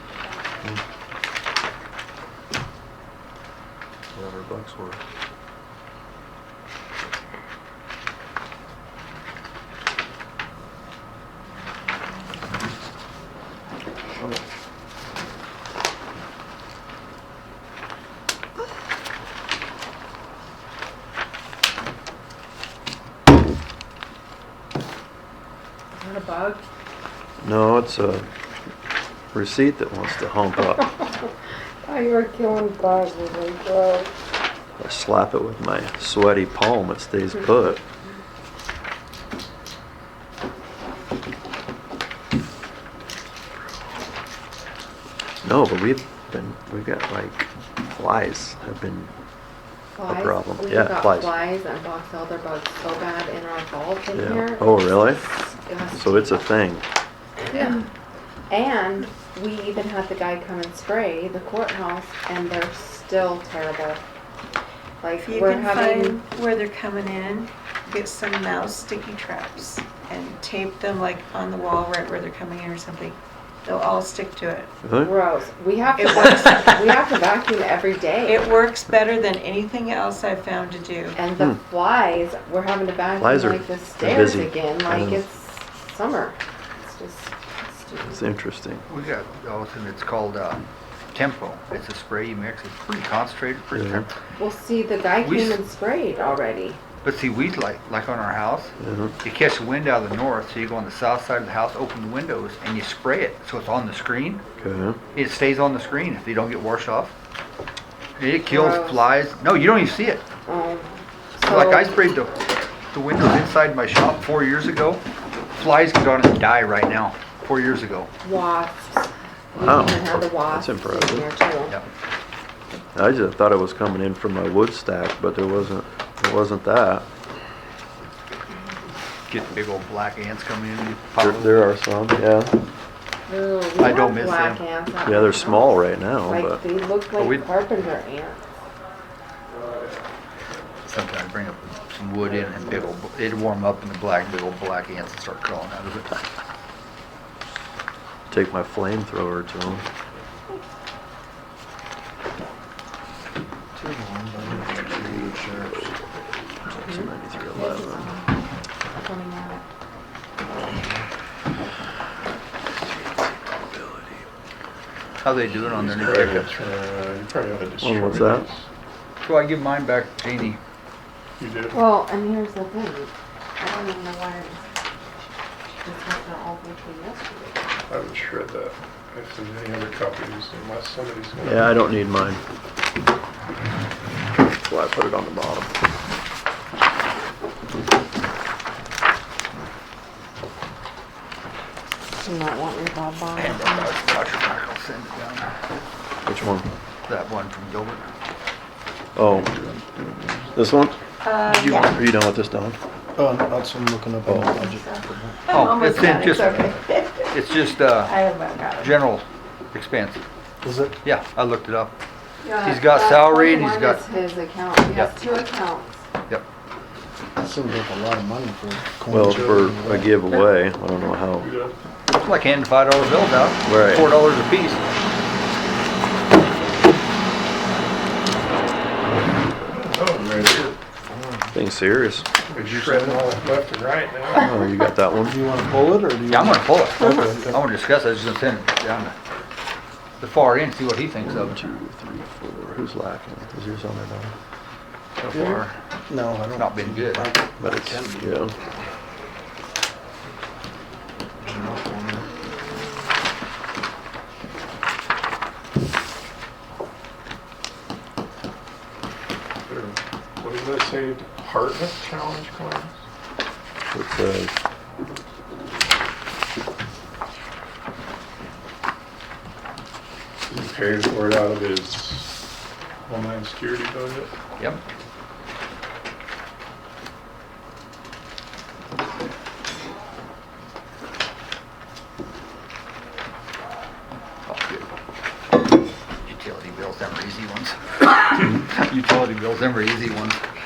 whatever bucks were. Is that a bug? No, it's a receipt that wants to hump up. Oh, you were killing bugs, I was like, whoa. I slap it with my sweaty palm, it stays put. No, but we've been, we've got like flies have been, Flies? problem. We've Yeah, got flies. flies and box elder bugs so bad in our vault in yeah. here. Oh, really? Disgusting. So it's a thing. Yeah. And we even had the guy come and spray the courthouse and they're still terrible. Like, If you we're can having, find where they're coming in, get some mouse sticky traps and tape them like on the wall right where they're coming in or something. They'll all stick to it. Really? gross. We have to, It works. vac- we have to vacuum every day. It works better than anything else I've found to do. And the Hmm. flies, we're having to vacuum Flies are- like the are stairs busy. again, I like know. it's summer. It's just It's stupid. interesting. We got Allison, it's called uh, Tempo. It's a spray you mix. It's pretty concentrated, pretty Yeah. temp- Well, see, the guy We came s- and sprayed already. But see, we like like on our house. Yeah. You catch the wind out of the north, so you go on the south side of the house, open the windows, and you spray it. So it's on the screen. Okay. It stays on the screen if you don't get washed off. It kills Gross. flies. No, you don't even see it. Um, Like I so- sprayed the the windows inside my shop four years ago. Flies get on it and die right now. Four years ago. wasps. We Wow, even had the Oh, that's wasps in impressive. there too. Yep. I just thought it was coming in from my wood stack, but there wasn't, it wasn't that. Get the big old black ants coming in. and pop There, them. there are some, yeah. Ooh, we I don't have miss black them. ants out Yeah, there. they're small right now, Like, but they look we- like carpenter ants. Sometimes bring up some wood in and big old, it'd warm up in the black, big old black ants would start crawling out of it. take my flamethrower to them. This is coming out. How they doing on their new pickups? Uh, You probably ought to destroy Well, these. what's that? So I give mine back to Jeannie. You did? Well, and here's the thing, I don't even know why this happened all the way through yesterday. I would shred that. If there's any other copies, unless somebody's gonna. Yeah, I don't need mine. That's why I put it on the bottom. Do not want your Bob And Bob. then I'll watch her back, I'll send it down. Which one? That one from Gilbert. Oh, this one? Uh, You yeah. Are you done with this, Don? Oh, that's what I'm looking up on the budget. I'm Oh, almost it's in done, it's just- okay. It's just, uh, I haven't got it. general expense. Is it? Yeah, I looked it up. He's got salary and he's got- His account, he Yep. has two accounts. Yep. That seems like a lot of money for coin. Well, for joking, a but- giveaway, I don't know how. You did? It's like handing five dollar bills out. Right. Four dollars a piece. Oh, right here. Being serious. But you're shredding all that left and right now. Oh, you got that one? Do you want to pull it or do you? Yeah, I'm want- gonna pull it. Okay. I wanna discuss it, I was just gonna send it down to the far end, see what he thinks of it Two, three, four. Who's lacking? Is yours on there, Don? so far. No, I don't. Not been good. But it's, yeah. There. What did I say? Hartnett Challenge coins? It's uh, a He paid for it out of his online security budget. Yep. Oh, Utility bills, them are easy ones. Utility bills, them are easy ones.